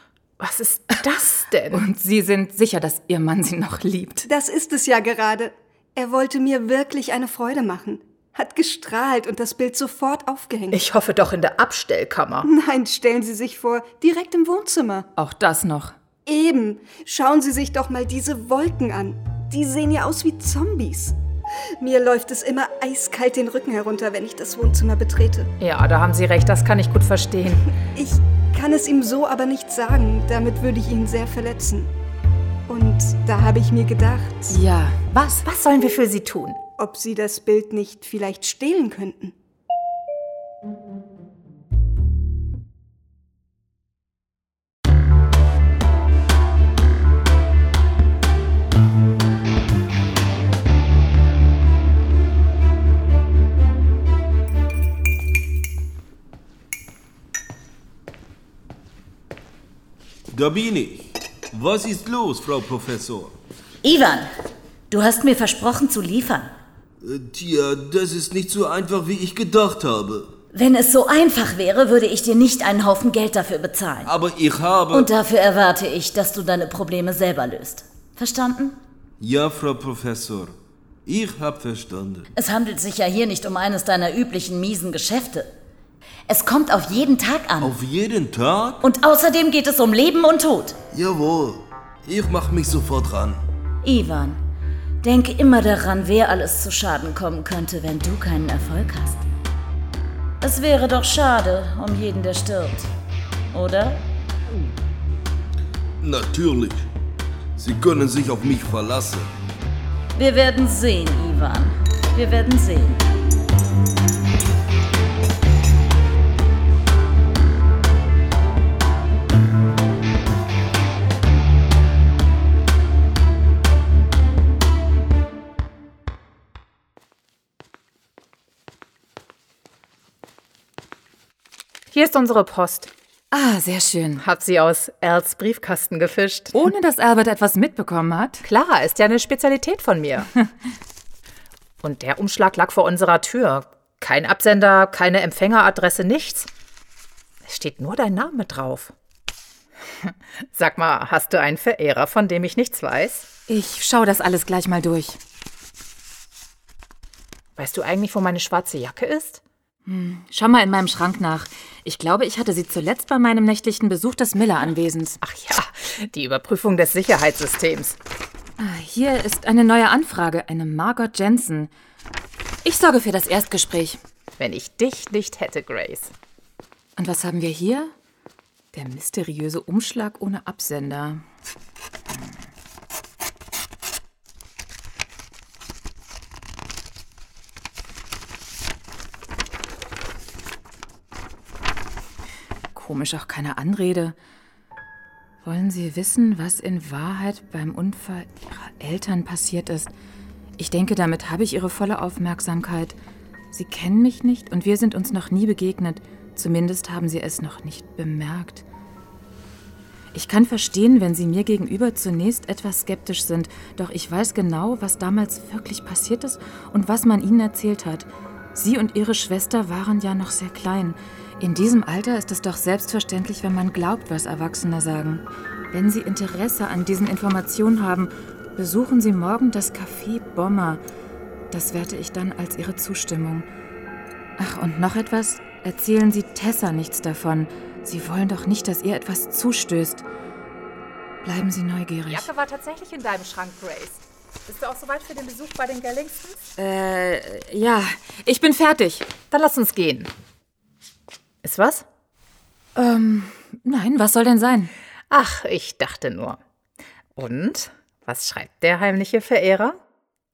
Was ist das denn? Und Sie sind sicher, dass Ihr Mann Sie noch liebt. Das ist es ja gerade. Er wollte mir wirklich eine Freude machen. Hat gestrahlt und das Bild sofort aufgehängt. Ich hoffe doch in der Abstellkammer. Nein, stellen Sie sich vor, direkt im Wohnzimmer. Auch das noch. Eben. Schauen Sie sich doch mal diese Wolken an. Die sehen ja aus wie Zombies. Mir läuft es immer eiskalt den Rücken herunter, wenn ich das Wohnzimmer betrete. Ja, da haben Sie recht, das kann ich gut verstehen. Ich kann es ihm so aber nicht sagen, damit würde ich ihn sehr verletzen. Und da habe ich mir gedacht, Ja. Was? Was sollen wir für Sie tun? ob Sie das Bild nicht vielleicht stehlen könnten. Da bin ich. Was ist los, Frau Professor? Ivan, du hast mir versprochen zu liefern. Äh, Tja, das ist nicht so einfach, wie ich gedacht habe. Wenn es so einfach wäre, würde ich dir nicht einen Haufen Geld dafür bezahlen. Aber ich habe. Und dafür erwarte ich, dass du deine Probleme selber löst. Verstanden? ja, Frau Professor. Ich hab verstanden. Es handelt sich ja hier nicht um eines deiner üblichen miesen Geschäfte. Es kommt auf jeden Tag an. Auf jeden Tag? Und außerdem geht es um Leben und Tod. Jawohl. Ich mach mich sofort ran. Ivan, denke immer daran, wer alles zu Schaden kommen könnte, wenn du keinen Erfolg hast. Es wäre doch schade um jeden, der stirbt. Oder? Natürlich. Sie können sich auf mich verlassen. Wir werden sehen, Ivan. Wir werden sehen. Hier ist unsere Post. Ah, sehr schön. Hab sie aus Erls Briefkasten gefischt. Ohne dass Albert etwas mitbekommen hat. Klar, ist ja eine Spezialität von mir. Und der Umschlag lag vor unserer Tür. Kein Absender, keine Empfängeradresse, nichts. Es steht nur dein Name drauf. Sag mal, hast du einen Verehrer, von dem ich nichts weiß? Ich schaue das alles gleich mal durch. Weißt du eigentlich, wo meine schwarze Jacke ist? Schau mal in meinem Schrank nach. Ich glaube, ich hatte sie zuletzt bei meinem nächtlichen Besuch des Miller-Anwesens. Ach ja, die Überprüfung des Sicherheitssystems. Ah, Hier ist eine neue Anfrage, eine Margot Jensen. Ich sorge für das Erstgespräch. Wenn ich dich nicht hätte, Grace. Und was haben wir hier? Der mysteriöse Umschlag ohne Absender. Komisch auch keine Anrede. Wollen Sie wissen, was in Wahrheit beim Unfall Ihrer Eltern passiert ist? Ich denke, damit habe ich Ihre volle Aufmerksamkeit. Sie kennen mich nicht und wir sind uns noch nie begegnet. Zumindest haben Sie es noch nicht bemerkt. Ich kann verstehen, wenn Sie mir gegenüber zunächst etwas skeptisch sind, doch ich weiß genau, was damals wirklich passiert ist und was man Ihnen erzählt hat. Sie und Ihre Schwester waren ja noch sehr klein. In diesem Alter ist es doch selbstverständlich, wenn man glaubt, was Erwachsene sagen. Wenn Sie Interesse an diesen Informationen haben, besuchen Sie morgen das Café Bomber. Das werte ich dann als Ihre Zustimmung. Ach, und noch etwas? Erzählen Sie Tessa nichts davon. Sie wollen doch nicht, dass ihr etwas zustößt. Bleiben Sie neugierig. Jacke war tatsächlich in deinem Schrank, Grace. Bist du auch soweit für den Besuch bei den Gellingstons? Äh, Ja, ich bin fertig. Dann lass uns gehen. Ist was? Ähm, Nein, was soll denn sein? Ach, ich dachte nur. Und? Was schreibt der heimliche Verehrer?